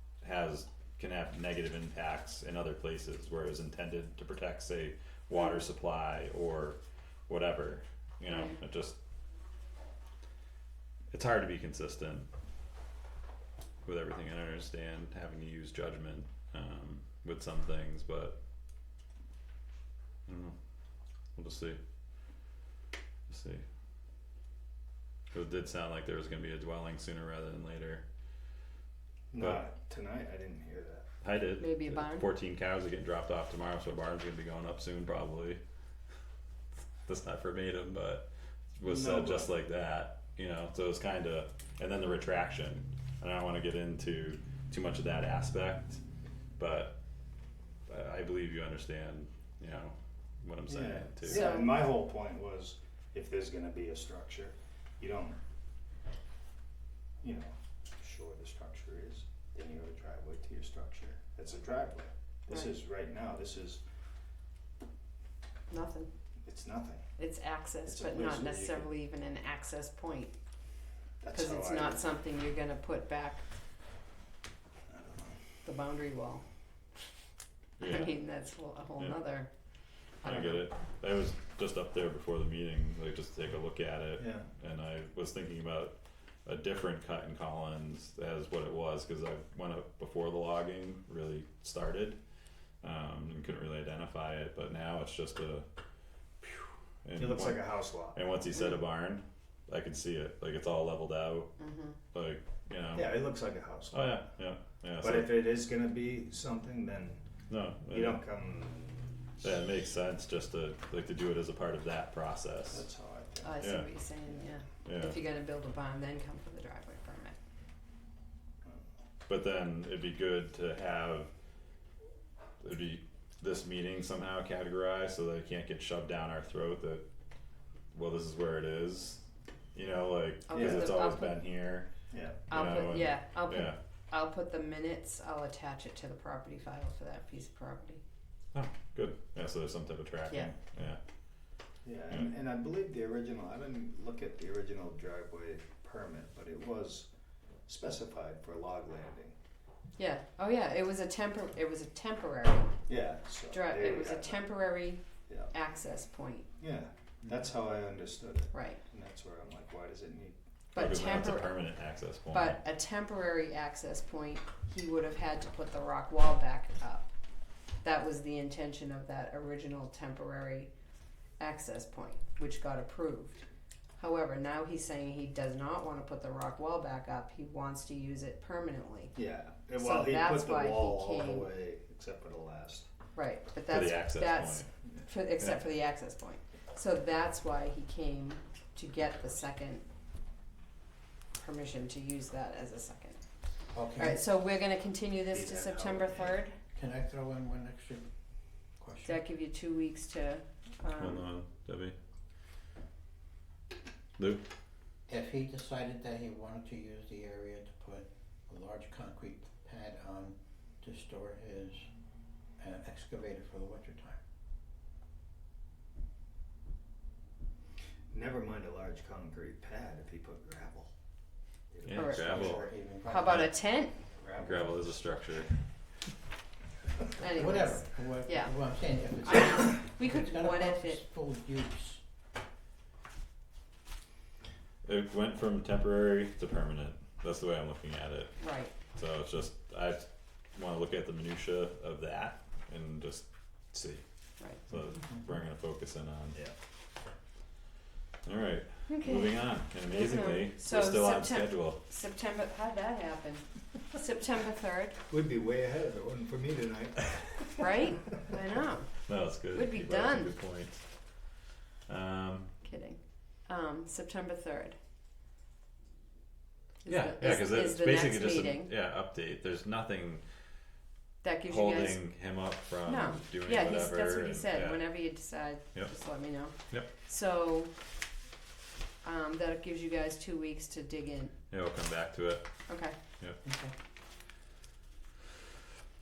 has can have negative impacts in other places where it was intended to protect, say, water supply or whatever. You know, it just it's hard to be consistent with everything. I don't understand having to use judgment um, with some things, but I don't know. We'll just see. We'll see. 'Cause It did sound like there was going to be a dwelling sooner rather than later. Not tonight. I didn't hear that. I did. Maybe a barn? Fourteen cows are getting dropped off tomorrow, so a barn's gonna be going up soon probably. That's not verbatim, but it was No, said just but- like that, you know, so it's kinda, and then the retraction. And I don't wanna get into too much of that aspect, but I- I believe you understand, you know, what I'm saying too. Yeah. So- yeah. My whole point was, if there's gonna be a structure, you don't, you know, sure the structure is, then you have a driveway to your structure. It's a driveway. This Right. is right now. This is Nothing. it's nothing. It's access, It's a but place that not you necessarily even an access point, That's cause how it's I. not something you're gonna put back I don't know. the boundary wall. I Yeah. mean, that's whole- a whole Yeah. nother. I don't get know. it. I was just up there before the meeting, like just to take a look at it. Yeah. And I was thinking about a different cut in Collins as what it was, cause I went up before the logging really started. Um, and couldn't really identify it, but now it's just a. It looks like a house lot. And once he said a barn, I could see it, like it's all leveled out, Mhm. like, you know. Yeah, Uh, it looks like a house lot. Oh, yeah, yeah, yeah, so, But if it is gonna be something, then no, you it, don't come. yeah, it makes sense just to, like, to do it as a part of that process, That's how I think. Oh, I see Yeah. what you're saying, yeah. yeah. If you're gonna build a barn, then come for the driveway permit. But then it'd be good to have it'd be this meeting somehow categorized so that it can't get shoved down our throat that well this is where it is. You know, like I'll because put it's the- I'll always put- been here. Yeah. I'll Yeah, put, and- yeah, I'll put, Yeah. I'll put the minutes, I'll attach it to the property file for that piece of property. Good. Yeah, so there's some type of tracking. Yeah. Yeah. Yeah, and, and I believe the original, I didn't look at the original driveway permit, but it was specified for log landing. Yeah, oh yeah, it was a tempor, it was a temporary Yeah, so. dri- there it you was a have it. temporary Yeah. access point, Yeah, that's how I understood it, right, and that's where I'm like, why does it need, but because now it's a temporary. permanent access point. But a temporary access point, he would have had to put the rock wall back up. That was the intention of that original temporary access point, which got approved. However, now he's saying he does not wanna put the rock wall back up, he wants to use it permanently. yeah, So well, he that's put the why he wall all the came- way, except for the last. Right, but for that's, the access that's, point. for, except for the access point. So that's why he came to get the second permission to use that as a second. Alright, so we're gonna continue this Leave to that out. September third? Can I throw in one extra question? Does that give you two weeks to, Hold um, on, Debbie. If he decided that he wanted to use the area to put a large concrete pad on to store his uh, excavator for the winter time. Never mind a large concrete pad if he put gravel. Yeah, Alright. gravel. Or even how about a tent? Gravel is a structure. Anyways, Whatever, what, Yeah. what I'm saying, if it's, I know. We if could, it's got a what if it, purposeful use, It went from temporary to permanent. That's the way I'm looking at it. right, So it's just I want to look at the minutia of that and just see. Right. So that's what we're gonna focus in on. Yeah. All right, okay, moving on. And amazingly, So we're still on Septem- schedule. September, how'd that happen? September third, We'd be way ahead of it, wasn't for me tonight. right? I know, No, it's good. We'd be You brought up a done. Good point. Um, kidding, um, September third. yeah, yeah, because it's basically just Is the next meeting, a yeah update. There's nothing that gives you guys, holding him up from No. doing yeah, whatever. he's, that's what he and- said, yeah. whenever you decide, Yep. just let me know. Yep. So, um, that gives you guys two weeks to dig in, Yeah, we'll come back to it. okay, okay,